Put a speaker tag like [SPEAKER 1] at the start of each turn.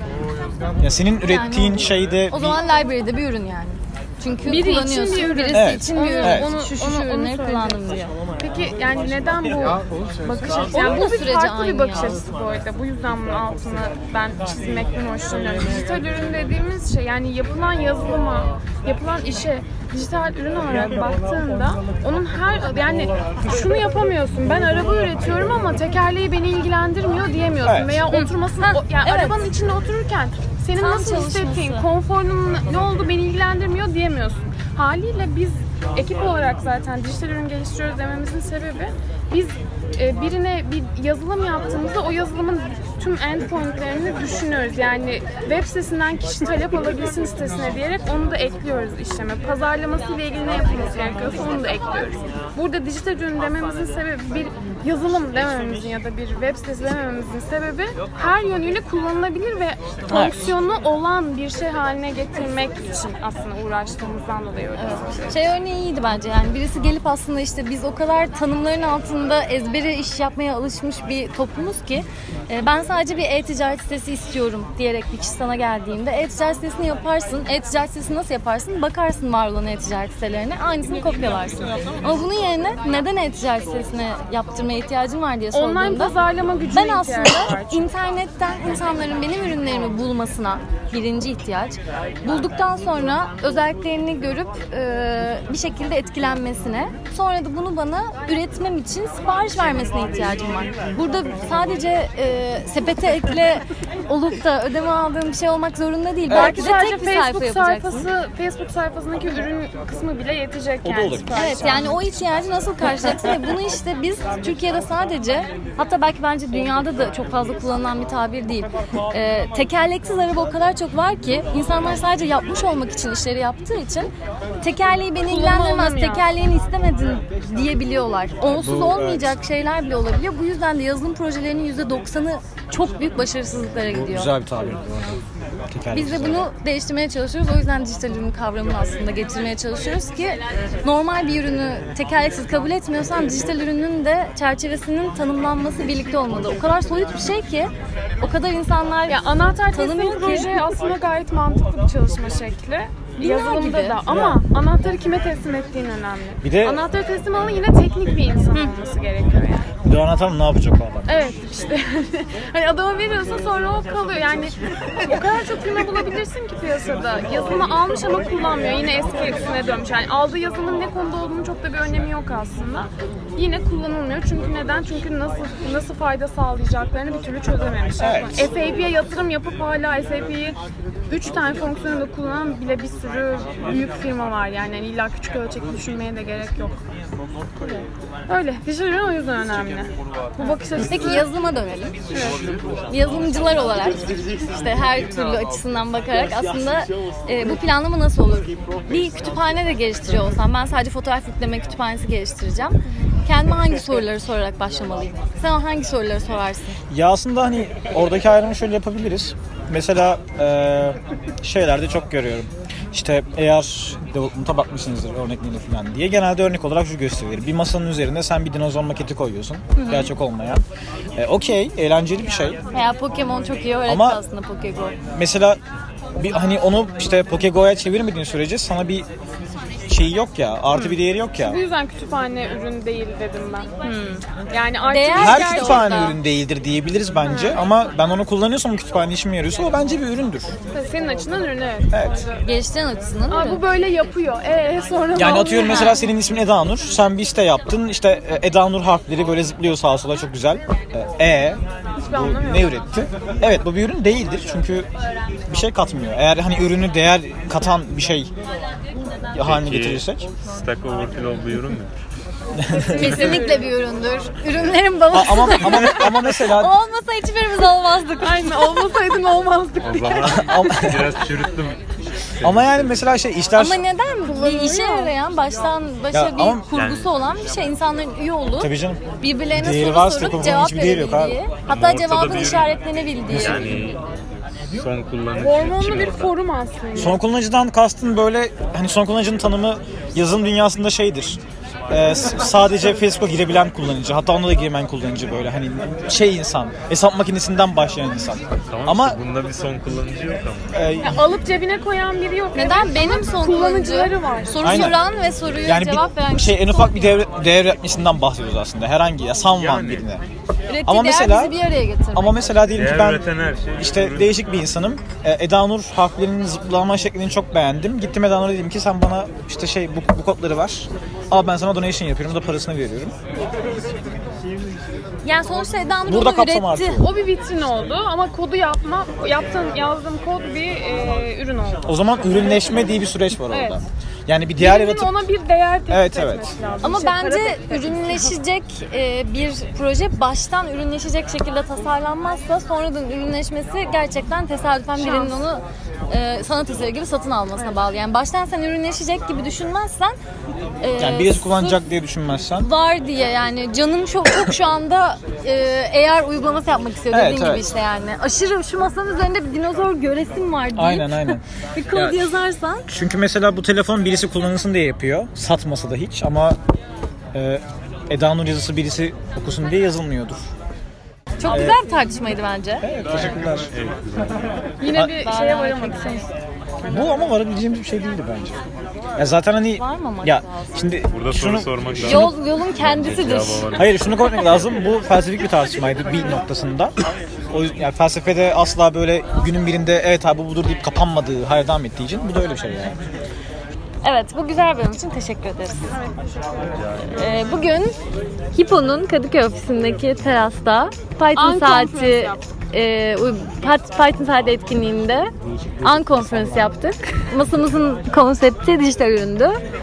[SPEAKER 1] Ya senin ürettiğin şey şeyde
[SPEAKER 2] O
[SPEAKER 1] bir-
[SPEAKER 2] zaman library'de bir ürün yani. Çünkü
[SPEAKER 3] Biri için
[SPEAKER 2] kullanıyorsun.
[SPEAKER 3] bir ürün.
[SPEAKER 2] Birisi
[SPEAKER 1] Evet.
[SPEAKER 2] için bir ürün.
[SPEAKER 1] Evet.
[SPEAKER 2] Onu, şu şu
[SPEAKER 3] Onu- onu
[SPEAKER 2] ürünleri
[SPEAKER 3] söyleyeceğim.
[SPEAKER 2] kullandım diyor.
[SPEAKER 3] Peki yani neden bu bakış açısı?
[SPEAKER 2] Onun
[SPEAKER 3] Yani
[SPEAKER 2] da
[SPEAKER 3] bu bir
[SPEAKER 2] süreci
[SPEAKER 3] farklı
[SPEAKER 2] aynı
[SPEAKER 3] bir bakış
[SPEAKER 2] ya.
[SPEAKER 3] açısı bu arada. Bu yüzden bunun altını ben çizmekten hoşlanıyorum. Dijital ürün dediğimiz şey yani yapılan yazılıma, yapılan işe dijital ürün olarak baktığında onun her yani şunu yapamıyorsun. Ben araba üretiyorum ama tekerleği beni ilgilendirmiyor diyemiyorsun
[SPEAKER 1] Evet.
[SPEAKER 3] veya oturmasını o- yani
[SPEAKER 2] evet.
[SPEAKER 3] arabanın içinde otururken senin
[SPEAKER 2] Tam
[SPEAKER 3] nasıl hissettiğin,
[SPEAKER 2] çalışması.
[SPEAKER 3] konforunun ne oldu beni ilgilendirmiyor diyemiyorsun. Haliyle biz ekip olarak zaten dijital ürün geliştiriyoruz dememizin sebebi biz e, birine bir yazılım yaptığımızda o yazılımın tüm endpointlerini düşünüyoruz. Yani web sitesinden kişi talep alabilsin sitesine diyerek onu da ekliyoruz işleme. Pazarlaması ile ilgili ne yapılması gerekiyorsa onu da ekliyoruz. Burada dijital ürün dememizin sebebi bir yazılım dememizin ya da bir web sitesi dememizin sebebi her yönüyle kullanılabilir ve fonksiyonu olan bir şey haline getirmek için aslında uğraştığımızdan dolayı öyle.
[SPEAKER 2] Şey örneği iyiydi bence yani birisi gelip aslında işte biz o kadar tanımların altında ezbere iş yapmaya alışmış bir toplumuz ki e, ben sadece bir e-ticaret sitesi istiyorum diyerek bir kişi sana geldiğinde e-ticaret sitesini yaparsın. E-ticaret sitesini nasıl yaparsın? Bakarsın var olan e-ticaret sitelerine aynısını kopyalarsın. Ama bunun yerine neden e-ticaret sitesine yaptırmaya ihtiyacın var diye sorduğunda
[SPEAKER 3] Online pazarlama gücüne
[SPEAKER 2] ben
[SPEAKER 3] ihtiyaç
[SPEAKER 2] aslında
[SPEAKER 3] var.
[SPEAKER 2] internetten insanların benim ürünlerimi bulmasına birinci ihtiyaç. Bulduktan sonra özelliklerini görüp e, bir şekilde etkilenmesine, sonra da bunu bana üretmem için sipariş vermesine ihtiyacım var. Burada sadece e, sepete ekle olup da ödeme aldığım bir şey olmak zorunda değil. Belki de
[SPEAKER 3] sadece
[SPEAKER 2] tek bir sayfa
[SPEAKER 3] Facebook
[SPEAKER 2] yapacaksın.
[SPEAKER 3] sayfası, Facebook sayfasındaki ürün kısmı bile yetecek
[SPEAKER 1] da
[SPEAKER 3] yani.
[SPEAKER 1] olabilir.
[SPEAKER 3] sipariş
[SPEAKER 2] Evet yani o ihtiyacı nasıl karşılayacaksın ve bunu işte biz Türkiye'de sadece hatta belki bence dünyada da çok fazla kullanılan bir tabir değil. Ee, tekerleksiz araba o kadar çok var ki insanlar sadece yapmış olmak için işleri yaptığı için tekerleği beni ilgilendirmez,
[SPEAKER 3] olmuyor.
[SPEAKER 2] tekerleğini istemedin diyebiliyorlar. Onsuz
[SPEAKER 1] Bu,
[SPEAKER 2] olmayacak şeyler bile olabiliyor. Bu yüzden de yazılım projelerinin %90'ı çok büyük başarısızlıklara gidiyor.
[SPEAKER 1] Güzel bir tabir. Tekerlekli
[SPEAKER 2] Biz de
[SPEAKER 1] güzel.
[SPEAKER 2] bunu değiştirmeye çalışıyoruz. O yüzden dijital ürün kavramını aslında getirmeye çalışıyoruz ki normal bir ürünü tekerleksiz kabul etmiyorsan dijital ürünün de çerçevesinin tanımlanması birlikte olmalı. O kadar soyut bir şey ki o kadar insanlar
[SPEAKER 3] Ya anahtar teslim
[SPEAKER 2] Tanımıyor ki.
[SPEAKER 3] proje aslında gayet mantıklı bir çalışma şekli.
[SPEAKER 2] İlla
[SPEAKER 3] Yazılımda
[SPEAKER 2] ki de.
[SPEAKER 3] da ama anahtarı kime teslim ettiğin önemli.
[SPEAKER 1] Bir de-
[SPEAKER 3] Anahtarı teslim alan yine teknik bir insan olması gerekiyor yani.
[SPEAKER 1] Donat Hanım ne yapacak o adam?
[SPEAKER 3] Evet işte. hani adama veriyorsun sonra o kalıyor. Yani o kadar çok firma bulabilirsin ki piyasada. Yazılımı almış ama kullanmıyor. Yine eski etkisine dönmüş. Yani aldığı yazılımın ne konuda olduğunun çok da bir önemi yok aslında. Yine kullanılmıyor. Çünkü neden? Çünkü nasıl nasıl fayda sağlayacaklarını bir türlü çözememiş.
[SPEAKER 1] Evet.
[SPEAKER 3] SAP'ye yatırım yapıp hala SAP'yi 3 tane fonksiyonu da kullanan bile bir sürü büyük firma var yani. Yani illa küçük ölçekli düşünmeye de gerek yok. Öyle. Dijital ürün o yüzden önemli. Bu bakış açısı
[SPEAKER 2] Peki yazılıma dönelim. Yazılımcılar olarak işte her türlü açısından bakarak aslında e, bu planlama nasıl olur? Bir kütüphane de geliştiriyor olsam ben sadece fotoğraf yükleme kütüphanesi geliştireceğim. Kendime hangi soruları sorarak başlamalıyım? Sen hangi soruları sorarsın?
[SPEAKER 1] Ya aslında hani oradaki ayrımı şöyle yapabiliriz. Mesela eee, şeylerde çok görüyorum. İşte eğer development'a bakmışsınızdır örneklerini falan diye genelde örnek olarak şu gösterilir. Bir masanın üzerine sen bir dinozor maketi koyuyorsun. Gerçek olmayan. E, Okey eğlenceli bir şey.
[SPEAKER 2] Veya Pokemon çok iyi öğretti
[SPEAKER 1] Ama-
[SPEAKER 2] aslında Pokego.
[SPEAKER 1] Mesela bir hani onu işte Pokego'ya çevirmediğin sürece sana bir şeyi yok ya. Artı bir değeri yok ya.
[SPEAKER 3] Bu yüzden kütüphane ürün değil dedim ben. Yani artık
[SPEAKER 2] Hmm. Değer
[SPEAKER 1] Her
[SPEAKER 2] Gerçi
[SPEAKER 1] kütüphane
[SPEAKER 2] orada.
[SPEAKER 1] ürün değildir diyebiliriz bence ama ben onu kullanıyorsam o kütüphane işime yarıyorsa o bence bir üründür.
[SPEAKER 3] senin açından ürün evet.
[SPEAKER 1] Evet.
[SPEAKER 2] Geliştiren açısından
[SPEAKER 3] Aa,
[SPEAKER 2] ürün.
[SPEAKER 3] bu böyle yapıyor. Ee sonra ne
[SPEAKER 1] Yani
[SPEAKER 3] oluyor?
[SPEAKER 1] atıyorum mesela senin ismin Eda Nur. Sen bir site yaptın. İşte e, Eda Nur harfleri böyle zıplıyor sağa sola çok güzel. E, E
[SPEAKER 3] ben
[SPEAKER 1] bu
[SPEAKER 3] anlamıyorum.
[SPEAKER 1] ne üretti? Evet bu bir ürün değildir çünkü bir şey katmıyor. Eğer hani ürünü değer katan bir şey haline
[SPEAKER 4] Peki,
[SPEAKER 1] getirirsek.
[SPEAKER 4] Stack Overflow bir ürün mü?
[SPEAKER 2] Kesinlikle bir üründür. Ürünlerin babası.
[SPEAKER 1] A- ama ama ama mesela
[SPEAKER 2] Olmasa hiçbirimiz olmazdık.
[SPEAKER 3] Aynen olmasaydın olmazdık.
[SPEAKER 4] O zaman
[SPEAKER 1] ama,
[SPEAKER 4] biraz çürüttüm.
[SPEAKER 1] ama yani mesela şey işler
[SPEAKER 2] Ama neden? Bir işe yarayan, baştan başa
[SPEAKER 1] Ya
[SPEAKER 2] bir
[SPEAKER 1] ama-
[SPEAKER 2] kurgusu olan bir şey. İnsanların üye olup
[SPEAKER 1] tabii canım.
[SPEAKER 2] birbirlerine
[SPEAKER 1] Değeri
[SPEAKER 2] soru
[SPEAKER 1] varsa
[SPEAKER 2] sorup
[SPEAKER 1] yapamam,
[SPEAKER 2] cevap
[SPEAKER 1] hiçbir değeri yok
[SPEAKER 2] verebildiği.
[SPEAKER 1] abi.
[SPEAKER 2] Hatta
[SPEAKER 4] ortada bir
[SPEAKER 2] cevabın
[SPEAKER 4] ürün.
[SPEAKER 2] işaretlenebildiği.
[SPEAKER 4] Yani son kullanıcı kim
[SPEAKER 3] Hormonlu bir
[SPEAKER 4] orada?
[SPEAKER 3] forum aslında.
[SPEAKER 1] Son kullanıcıdan kastın böyle hani son kullanıcının tanımı yazılım dünyasında şeydir. Ee, s- sadece Facebook'a girebilen kullanıcı. Hatta ona da giremeyen kullanıcı böyle hani şey insan. Hesap makinesinden başlayan insan.
[SPEAKER 4] Tamam
[SPEAKER 1] Ama
[SPEAKER 4] işte bunda bir son kullanıcı yok ama.
[SPEAKER 1] e,
[SPEAKER 3] Alıp cebine koyan biri yok.
[SPEAKER 2] Neden? Benim son
[SPEAKER 3] Kullanıcıları var.
[SPEAKER 2] Soru
[SPEAKER 1] Aynen.
[SPEAKER 2] soran ve soruya
[SPEAKER 1] yani
[SPEAKER 2] cevap veren
[SPEAKER 1] bir, şey en ufak bir devre, devretmesinden bahsediyoruz aslında. Herhangi ya Samvan
[SPEAKER 4] Yani.
[SPEAKER 1] birine.
[SPEAKER 2] ürettiği
[SPEAKER 1] ama
[SPEAKER 2] ama
[SPEAKER 1] mesela-
[SPEAKER 2] bizi bir araya getirmek.
[SPEAKER 1] Ama mesela diyelim ki
[SPEAKER 4] Değer
[SPEAKER 1] ben
[SPEAKER 4] üreten her şey.
[SPEAKER 1] işte
[SPEAKER 4] ürün.
[SPEAKER 1] değişik bir insanım. Ee, Eda Nur harflerinin zıplama şeklini çok beğendim. Gittim Eda Nur'a dedim ki sen bana işte şey bu, bu kodları ver. Al ben sana donation yapıyorum da parasını veriyorum.
[SPEAKER 2] yani sonuçta Eda Nur
[SPEAKER 1] Burada
[SPEAKER 2] onu
[SPEAKER 1] kapsam
[SPEAKER 2] üretti.
[SPEAKER 1] artıyor.
[SPEAKER 3] O bir vitrin oldu ama kodu yapma, yaptığın, yazdığım kod bir e, ürün oldu.
[SPEAKER 1] O zaman ürünleşme diye bir süreç var
[SPEAKER 3] Evet.
[SPEAKER 1] orada. Yani bir diğer
[SPEAKER 3] Birinin
[SPEAKER 1] yaratık
[SPEAKER 3] ona bir değer teklif
[SPEAKER 1] Evet, evet.
[SPEAKER 3] etmesi lazım.
[SPEAKER 2] Ama
[SPEAKER 3] İşte Şey, para
[SPEAKER 2] bence
[SPEAKER 3] teklif etmesi
[SPEAKER 2] ürünleşecek e, bir proje baştan ürünleşecek şekilde tasarlanmazsa sonradan ürünleşmesi gerçekten tesadüfen birinin onu e, sanat eseri gibi satın almasına bağlı. Yani baştan sen ürünleşecek gibi düşünmezsen e,
[SPEAKER 1] yani birisi kullanacak
[SPEAKER 2] sırf
[SPEAKER 1] diye düşünmezsen.
[SPEAKER 2] var diye yani canım çok çok şu anda e, eğer uygulaması yapmak istiyor
[SPEAKER 1] Evet,
[SPEAKER 2] dediğin gibi
[SPEAKER 1] evet.
[SPEAKER 2] işte yani. Aşırı şu masanın üzerinde bir dinozor göresim var diye
[SPEAKER 1] Aynen aynen.
[SPEAKER 2] bir kod
[SPEAKER 1] Ya-
[SPEAKER 2] yazarsan
[SPEAKER 1] Çünkü mesela bu telefon birisi kullanılsın diye yapıyor. Satmasa da hiç ama e, Eda Nur yazısı birisi okusun diye yazılmıyordur.
[SPEAKER 2] çok güzel bir tartışmaydı bence.
[SPEAKER 1] Evet teşekkürler.
[SPEAKER 4] Evet, güzel.
[SPEAKER 3] lazım. Yine bir şeye varamadık.
[SPEAKER 1] Bu ama varabileceğimiz bir şey değildi bence. Ya zaten hani
[SPEAKER 2] Varmamak
[SPEAKER 1] ya
[SPEAKER 2] lazım.
[SPEAKER 1] şimdi
[SPEAKER 4] Burada
[SPEAKER 1] şunu,
[SPEAKER 4] soru sormak lazım.
[SPEAKER 2] Yol, yolun kendisidir.
[SPEAKER 4] Cevabı var.
[SPEAKER 1] Hayır şunu koymak lazım. Bu felsefik bir tartışmaydı bir noktasında. O yüzden yani felsefede asla böyle günün birinde evet abi bu budur deyip kapanmadığı, hayır devam ettiği için bu da öyle bir şey yani.
[SPEAKER 2] Evet, bu güzel bölüm için teşekkür ederiz. Ee, bugün Hipo'nun Kadıköy ofisindeki terasta Python
[SPEAKER 3] Unconference
[SPEAKER 2] saati
[SPEAKER 3] yaptık.
[SPEAKER 2] e, uy- Pat- Python saati etkinliğinde an konferans yaptık. Masamızın konsepti dijital üründü.